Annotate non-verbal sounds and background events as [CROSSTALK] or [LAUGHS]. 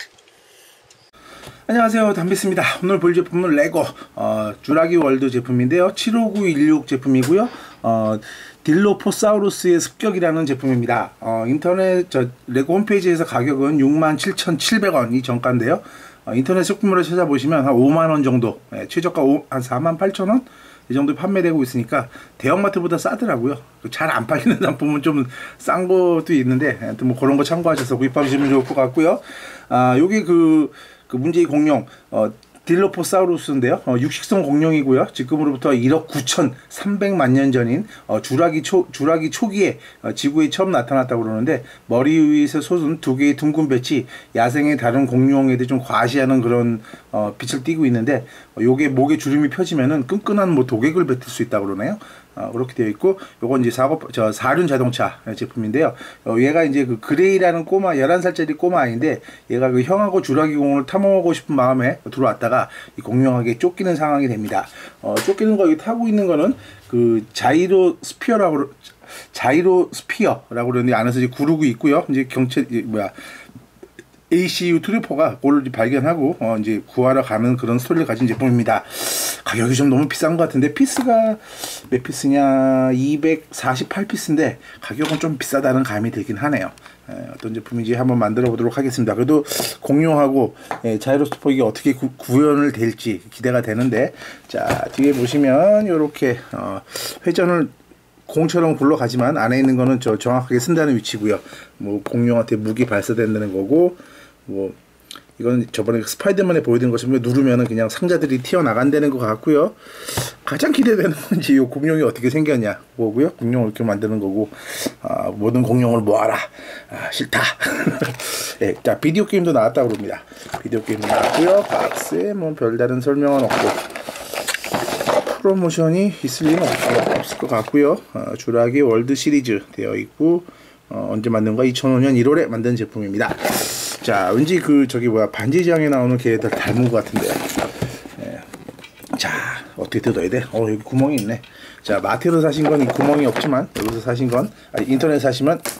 안녕하세요. 담비스입니다. 오늘 볼 제품은 레고 어, 주라기 월드 제품인데요. 75916 제품이고요. 어, 딜로포사우루스의 습격이라는 제품입니다. 어, 인터넷 저 레고 홈페이지에서 가격은 67,700원 이 정가인데요. 어, 인터넷 쇼핑몰에 찾아보시면 한 5만원 정도 예, 최저가 5, 한 48,000원? 이 정도 판매되고 있으니까 대형마트보다 싸더라고요. 잘 안 팔리는 상품은 좀 싼 것도 있는데 뭐 그런 거 참고하셔서 구입하시면 좋을 것 같고요. 아 여기 그, 그 문제의 공룡 어, 딜로포사우루스인데요. 어, 육식성 공룡이고요. 지금으로부터 1억 9,300만 년 전인 어, 주라기 초 주라기 초기에 어, 지구에 처음 나타났다고 그러는데 머리 위에서 솟은 두 개의 둥근 배치 야생의 다른 공룡에 대해 좀 과시하는 그런 어, 빛을 띠고 있는데 어, 요게 목에 주름이 펴지면은 끈끈한 뭐 독액을 뱉을 수 있다고 그러네요. 어, 그렇게 되어 있고 요건 이제 사고 저 사륜 자동차 제품인데요. 어, 얘가 이제 그 그레이라는 꼬마 11살짜리 꼬마 아이인데 얘가 그 형하고 주라기 공을 탐험하고 싶은 마음에 들어왔다가 이 공룡하게 쫓기는 상황이 됩니다. 어, 쫓기는 거 타고 있는 거는 그 자이로 스피어라고 자이로 스피어라고 그러는데 안에서 이제 구르고 있고요. 이제 경찰 뭐야 ACU 트리퍼가 그걸 발견하고 어 이제 구하러 가는 그런 스토리를 가진 제품입니다. 가격이 좀 너무 비싼 것 같은데 피스가 몇 피스냐 248피스인데 가격은 좀 비싸다는 감이 들긴 하네요. 에, 어떤 제품인지 한번 만들어 보도록 하겠습니다. 그래도 공룡하고 예, 자이로스토퍼 이게 어떻게 구, 구현을 될지 기대가 되는데 자 뒤에 보시면 이렇게 어, 회전을 공처럼 굴러가지만 안에 있는 거는 저 정확하게 쓴다는 위치고요. 뭐 공룡한테 무기 발사된다는 거고 뭐 이건 저번에 스파이더맨에 보여드린 것처럼 누르면은 그냥 상자들이 튀어나간다는 것 같고요. 가장 기대되는 건 이제 이 공룡이 어떻게 생겼냐 보고요. 공룡을 이렇게 만드는 거고 아, 모든 공룡을 모아라. 아, 싫다. 네, [LAUGHS] 자 비디오 게임도 나왔다 고 그럽니다. 비디오 게임도 나왔고요. 박스에 뭐 별다른 설명은 없고 프로모션이 있을 리는 없을 것 같고요. 어, 주라기 월드 시리즈 되어 있고 어, 언제 만든 거? 2005년 1월에 만든 제품입니다. 자, 왠지 그 저기 뭐야 반지장에 나오는 걔들 닮은 것 같은데. 예. 자, 어떻게 뜯어야 돼? 어, 여기 구멍이 있네. 자, 마트에서 사신 건이 구멍이 없지만 여기서 사신 건 아니, 인터넷 사시면